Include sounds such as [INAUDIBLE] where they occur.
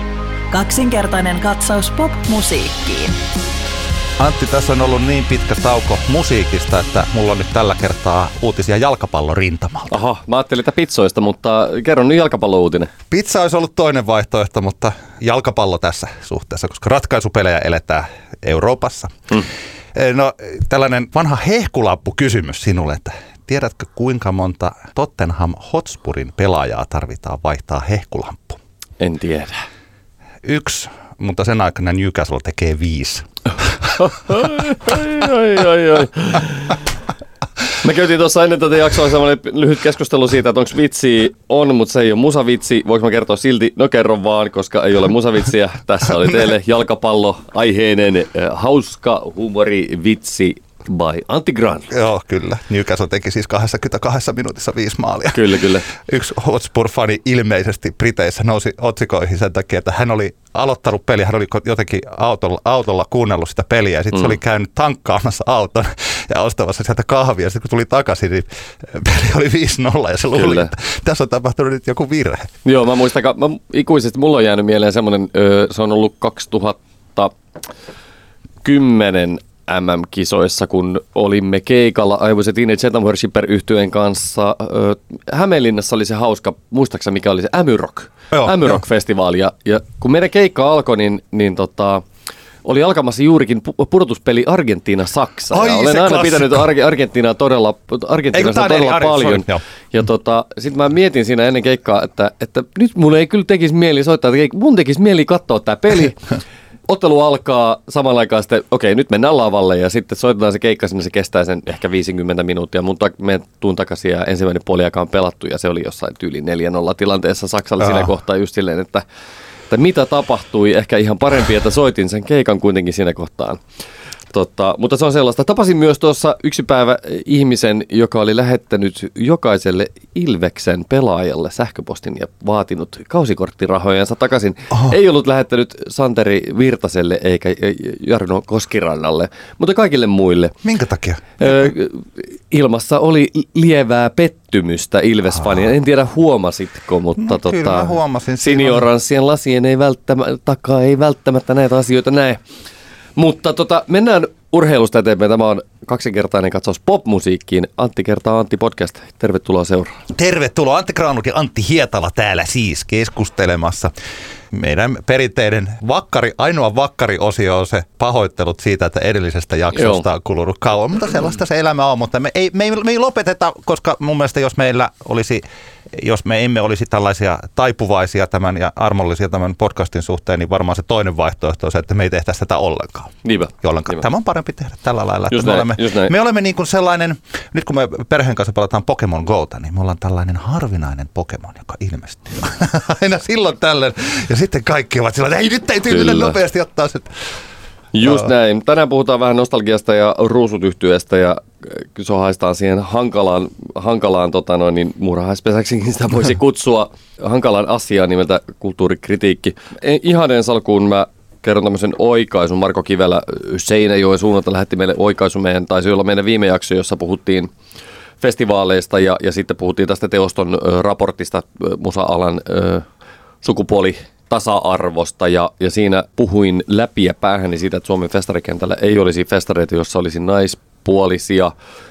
Kaksinkertainen katsaus pop-musiikkiin. Antti, tässä on ollut niin pitkä tauko musiikista, että mulla on nyt tällä kertaa uutisia jalkapallorintamalta. Aha, mä ajattelin, että pizzoista, mutta kerron nyt jalkapallouutinen. Pizza olisi ollut toinen vaihtoehto, mutta jalkapallo tässä suhteessa, koska ratkaisupelejä eletään Euroopassa. Hmm. No tällainen vanha hehkulappu kysymys sinulle, että tiedätkö kuinka monta Tottenham Hotspurin pelaajaa tarvitaan vaihtaa hehkulamppu? En tiedä. Yksi, mutta sen aikana Newcastle tekee viisi. ai, ai, ai, ai. Me käytiin tuossa ennen tätä jaksoa semmoinen lyhyt keskustelu siitä, että onko vitsi on, mutta se ei ole musavitsi. Voinko mä kertoa silti? No kerro vaan, koska ei ole musavitsiä. Tässä oli teille jalkapallo aiheinen hauska huumori vitsi by Antti Grant. Joo, kyllä. Newcastle teki siis 22 minuutissa viisi maalia. Kyllä, kyllä. [LAUGHS] Yksi Hotspur-fani ilmeisesti Briteissä nousi otsikoihin sen takia, että hän oli aloittanut peliä, hän oli jotenkin autolla, autolla kuunnellut sitä peliä ja sitten mm. se oli käynyt tankkaamassa auton ja ostamassa sieltä kahvia. Sitten kun tuli takaisin, niin peli oli 5-0 ja se luuli, Kyllä. että tässä on tapahtunut nyt joku virhe. Joo, mä muistan, mä ikuisesti, mulla on jäänyt mieleen semmoinen, se on ollut 2010 MM-kisoissa, kun olimme keikalla Aivoiset Teenage Gentleman Worshipper yhtyeen kanssa. Hämeenlinnassa oli se hauska, muistaakseni mikä oli se Amyrock, Amyrock-festivaali. Ja, ja kun meidän keikka alkoi, niin, niin tota, oli alkamassa juurikin pudotuspeli Argentiina-Saksa. Ai, olen aina klassikko. pitänyt Ar- Argentiinaa todella, Argentiinasta todella Ari, paljon. Sorry, ja tota, sitten mä mietin siinä ennen keikkaa, että, että nyt mun ei kyllä tekisi mieli soittaa, että mun tekisi mieli katsoa tämä peli. [LAUGHS] ottelu alkaa samalla aikaa sitten, okei, nyt mennään lavalle ja sitten soitetaan se keikka sinne, se kestää sen ehkä 50 minuuttia. Mun ta- me tuun takaisin ja ensimmäinen puoli on pelattu ja se oli jossain tyyli 4-0 tilanteessa Saksalle siinä kohtaa just silleen, että, että mitä tapahtui. Ehkä ihan parempi, että soitin sen keikan kuitenkin siinä kohtaan. Tota, mutta se on sellaista. Tapasin myös tuossa yksi päivä ihmisen, joka oli lähettänyt jokaiselle Ilveksen pelaajalle sähköpostin ja vaatinut kausikorttirahojansa takaisin. Oho. Ei ollut lähettänyt Santeri Virtaselle eikä Jarno Koskirannalle, mutta kaikille muille. Minkä takia? Ö, ilmassa oli lievää pettymystä Ilves-fania. En tiedä huomasitko, mutta no, tota, kyllä huomasin. Sinioranssien lasien ei välttämättä, takaa ei välttämättä näitä asioita näe. Mutta tota, mennään urheilusta eteenpäin. Tämä on kaksinkertainen katsaus popmusiikkiin. Antti kertaa Antti podcast. Tervetuloa seuraan. Tervetuloa Antti Kraanut ja Antti Hietala täällä siis keskustelemassa. Meidän perinteinen vakkari, ainoa vakkari-osio on se pahoittelut siitä, että edellisestä jaksosta Joo. on kulunut kauan, mutta sellaista se elämä on. Mutta me ei, me ei, me ei lopeteta, koska mun mielestä jos meillä olisi jos me emme olisi tällaisia taipuvaisia tämän ja armollisia tämän podcastin suhteen, niin varmaan se toinen vaihtoehto on se, että me ei tehtäisi tätä ollenkaan. Niinpä. Ollenkaan. Niinpä. Tämä on parempi tehdä tällä lailla. Että me, näin, olemme, me olemme niin kuin sellainen, nyt kun me perheen kanssa pelataan Pokemon Gota, niin me ollaan tällainen harvinainen Pokemon, joka ilmestyy [LAUGHS] aina silloin tällöin. Ja sitten kaikki ovat sillä, että ei nyt täytyy Kyllä. nopeasti ottaa se. Just näin. Tänään puhutaan vähän nostalgiasta ja ruusutyhtyöstä ja haistaan siihen hankalaan, hankalaan tota noin, niin muurahaispesäksikin sitä voisi [LAUGHS] kutsua hankalaan asiaan nimeltä kulttuurikritiikki. E, ihan ensi alkuun mä kerron tämmöisen oikaisun. Marko Kivelä Seinäjoen suunnalta lähetti meille oikaisu meidän, taisi olla meidän viime jakso, jossa puhuttiin festivaaleista ja, ja sitten puhuttiin tästä teoston ö, raportista musa-alan ö, sukupuoli tasa-arvosta ja, ja siinä puhuin läpi ja päähäni siitä, että Suomen festarikentällä ei olisi festareita, jossa olisi naispuolisia